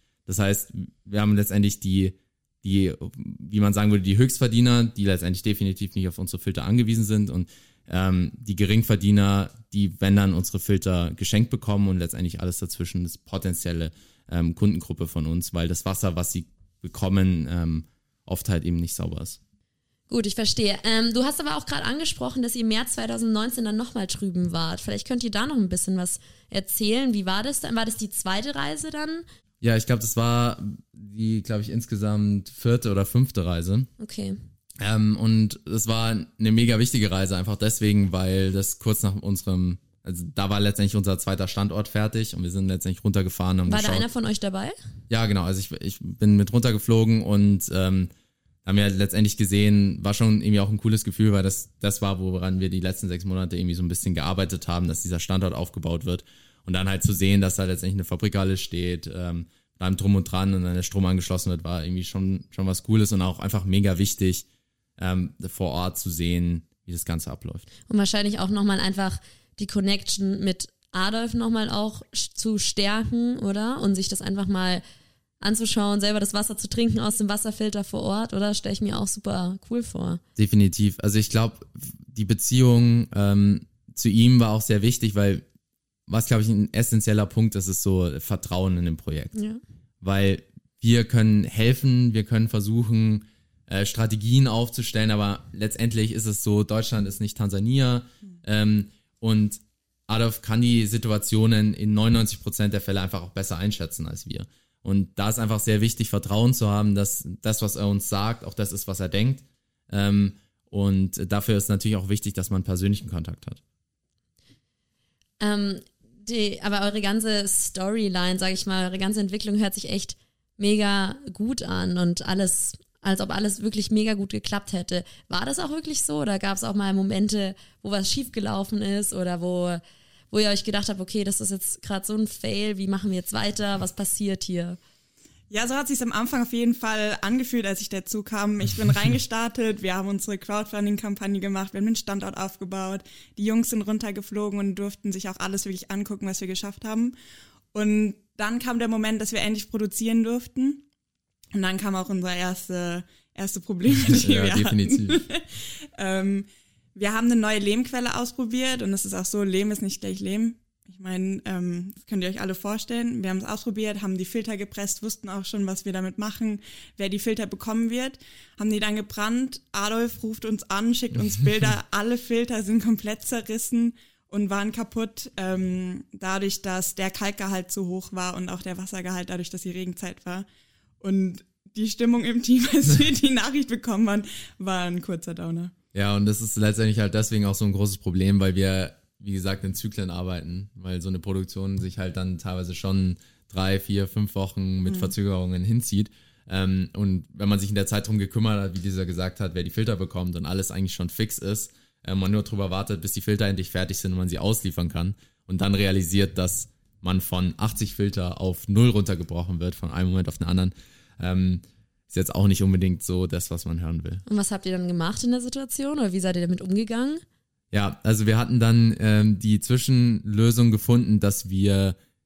Das heißt, wir haben letztendlich die, die, wie man sagen würde, die Höchstverdiener, die letztendlich definitiv nicht auf unsere Filter angewiesen sind und ähm, die Geringverdiener, die, wenn dann unsere Filter geschenkt bekommen und letztendlich alles dazwischen ist potenzielle ähm, Kundengruppe von uns, weil das Wasser, was sie bekommen, ähm, oft halt eben nicht sauber ist. Gut, ich verstehe. Ähm, du hast aber auch gerade angesprochen, dass ihr im März 2019 dann nochmal drüben wart. Vielleicht könnt ihr da noch ein bisschen was erzählen. Wie war das dann? War das die zweite Reise dann? Ja, ich glaube, das war die, glaube ich, insgesamt vierte oder fünfte Reise. Okay. Ähm, und es war eine mega wichtige Reise, einfach deswegen, weil das kurz nach unserem, also da war letztendlich unser zweiter Standort fertig und wir sind letztendlich runtergefahren. Und War geschaut. da einer von euch dabei? Ja, genau. Also ich, ich bin mit runtergeflogen und ähm, haben ja letztendlich gesehen, war schon irgendwie auch ein cooles Gefühl, weil das das war, woran wir die letzten sechs Monate irgendwie so ein bisschen gearbeitet haben, dass dieser Standort aufgebaut wird. Und dann halt zu sehen, dass da letztendlich eine Fabrikhalle steht, ähm, da einem Drum und Dran und dann der Strom angeschlossen wird, war irgendwie schon, schon was Cooles und auch einfach mega wichtig, ähm, vor Ort zu sehen, wie das Ganze abläuft. Und wahrscheinlich auch nochmal einfach die Connection mit Adolf nochmal auch zu stärken, oder? Und sich das einfach mal anzuschauen, selber das Wasser zu trinken aus dem Wasserfilter vor Ort, oder? Stelle ich mir auch super cool vor. Definitiv. Also ich glaube, die Beziehung ähm, zu ihm war auch sehr wichtig, weil was, glaube ich, ein essentieller Punkt ist, ist so Vertrauen in dem Projekt. Ja. Weil wir können helfen, wir können versuchen, äh, Strategien aufzustellen, aber letztendlich ist es so, Deutschland ist nicht Tansania ähm, und Adolf kann die Situationen in 99% der Fälle einfach auch besser einschätzen als wir. Und da ist einfach sehr wichtig, Vertrauen zu haben, dass das, was er uns sagt, auch das ist, was er denkt. Ähm, und dafür ist natürlich auch wichtig, dass man persönlichen Kontakt hat. Ähm, die, aber eure ganze Storyline, sag ich mal, eure ganze Entwicklung hört sich echt mega gut an und alles, als ob alles wirklich mega gut geklappt hätte. War das auch wirklich so oder gab es auch mal Momente, wo was schiefgelaufen ist oder wo, wo ihr euch gedacht habt, okay, das ist jetzt gerade so ein Fail, wie machen wir jetzt weiter, was passiert hier? Ja, so hat sich am Anfang auf jeden Fall angefühlt, als ich dazu kam. Ich bin reingestartet, wir haben unsere Crowdfunding-Kampagne gemacht, wir haben den Standort aufgebaut, die Jungs sind runtergeflogen und durften sich auch alles wirklich angucken, was wir geschafft haben. Und dann kam der Moment, dass wir endlich produzieren durften. Und dann kam auch unser erste, erste Problem, mit dem Ja, wir definitiv. hatten. ähm, wir haben eine neue Lehmquelle ausprobiert und es ist auch so, Lehm ist nicht gleich Lehm. Ich meine, ähm, das könnt ihr euch alle vorstellen. Wir haben es ausprobiert, haben die Filter gepresst, wussten auch schon, was wir damit machen, wer die Filter bekommen wird, haben die dann gebrannt. Adolf ruft uns an, schickt uns Bilder. Alle Filter sind komplett zerrissen und waren kaputt, ähm, dadurch, dass der Kalkgehalt zu hoch war und auch der Wassergehalt, dadurch, dass die Regenzeit war. Und die Stimmung im Team, als wir die Nachricht bekommen haben, war ein kurzer Downer. Ja, und das ist letztendlich halt deswegen auch so ein großes Problem, weil wir, wie gesagt, in Zyklen arbeiten, weil so eine Produktion sich halt dann teilweise schon drei, vier, fünf Wochen mit Verzögerungen hinzieht. Ähm, und wenn man sich in der Zeit drum gekümmert hat, wie dieser gesagt hat, wer die Filter bekommt und alles eigentlich schon fix ist, äh, man nur drüber wartet, bis die Filter endlich fertig sind und man sie ausliefern kann und dann realisiert, dass man von 80 Filter auf null runtergebrochen wird, von einem Moment auf den anderen, ähm, ist jetzt auch nicht unbedingt so das, was man hören will. Und was habt ihr dann gemacht in der Situation oder wie seid ihr damit umgegangen? Ja, also wir hatten dann ähm, die Zwischenlösung gefunden, dass wir